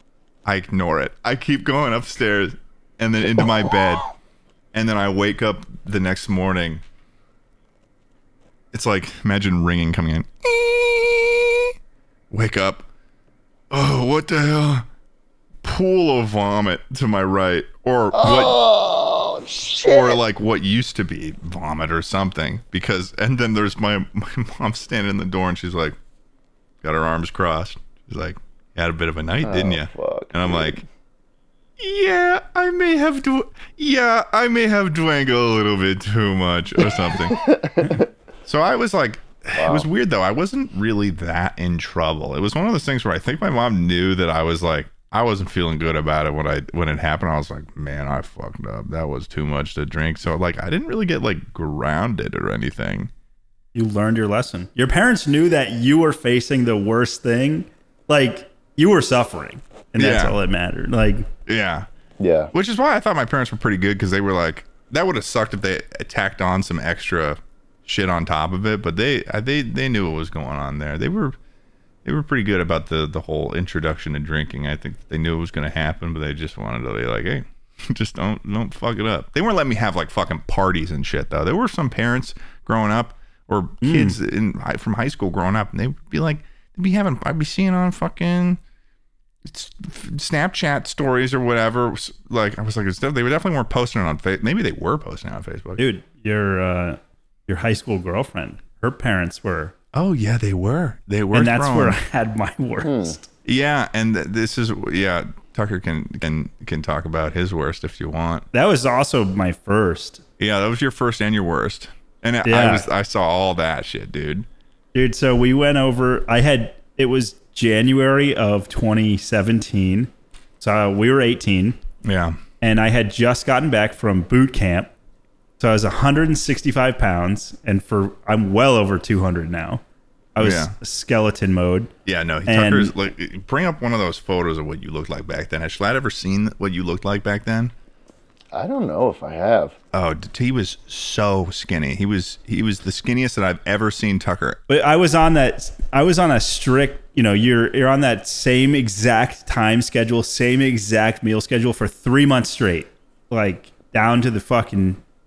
I ignore it. I keep going upstairs and then into my bed. And then I wake up the next morning. It's like, imagine ringing coming in. Wake up. Oh, what the hell? Pool of vomit to my right. Or what oh shit. or like what used to be vomit or something because and then there's my my mom standing in the door and she's like got her arms crossed she's like you had a bit of a night didn't oh, you fuck, and i'm like yeah i may have dw- yeah i may have drank a little bit too much or something so i was like it was weird though i wasn't really that in trouble it was one of those things where i think my mom knew that i was like I wasn't feeling good about it when I when it happened. I was like, man, I fucked up. That was too much to drink. So like, I didn't really get like grounded or anything. You learned your lesson. Your parents knew that you were facing the worst thing. Like you were suffering, and that's Yeah. all that mattered. Like Yeah, yeah. which is why I thought my parents were pretty good because they were like, that would have sucked if they tacked on some extra shit on top of it. But they they they knew what was going on there. They were they were pretty good about the the whole introduction to drinking. I think they knew it was going to happen, but they just wanted to be like, hey. Just don't don't fuck it up. They weren't letting me have like fucking parties and shit though. There were some parents growing up or kids in from high school growing up, and they would be like, they'd be having, I'd be seeing on fucking Snapchat stories or whatever. Like I was like, they were definitely weren't posting it on Facebook. Maybe they were posting it on Facebook. dude, your uh, your high school girlfriend, her parents were, Oh yeah, they were. They were. and that's throwing- where I had my worst. Yeah, and th- this is yeah. Tucker can can can talk about his worst if you want. That was also my first, Yeah, that was your first and your worst. And I- I was I saw all that shit, dude. dude. So we went over. I had it was January of 2017, so we were 18. Yeah. and I had just gotten back from boot camp. So I was 165 pounds, and for I'm well over 200 now. I was Yeah. skeleton mode. Yeah, no, he, And- Tucker's like bring up one of those photos of what you looked like back then. Has Schlatt ever seen what you looked like back then? I don't know if I have. Oh, d- he was so skinny. He was he was the skinniest that I've ever seen Tucker. But I was on that. I was on a strict. You know, you're you're on that same exact time schedule, same exact meal schedule for three months straight, like down to the fucking,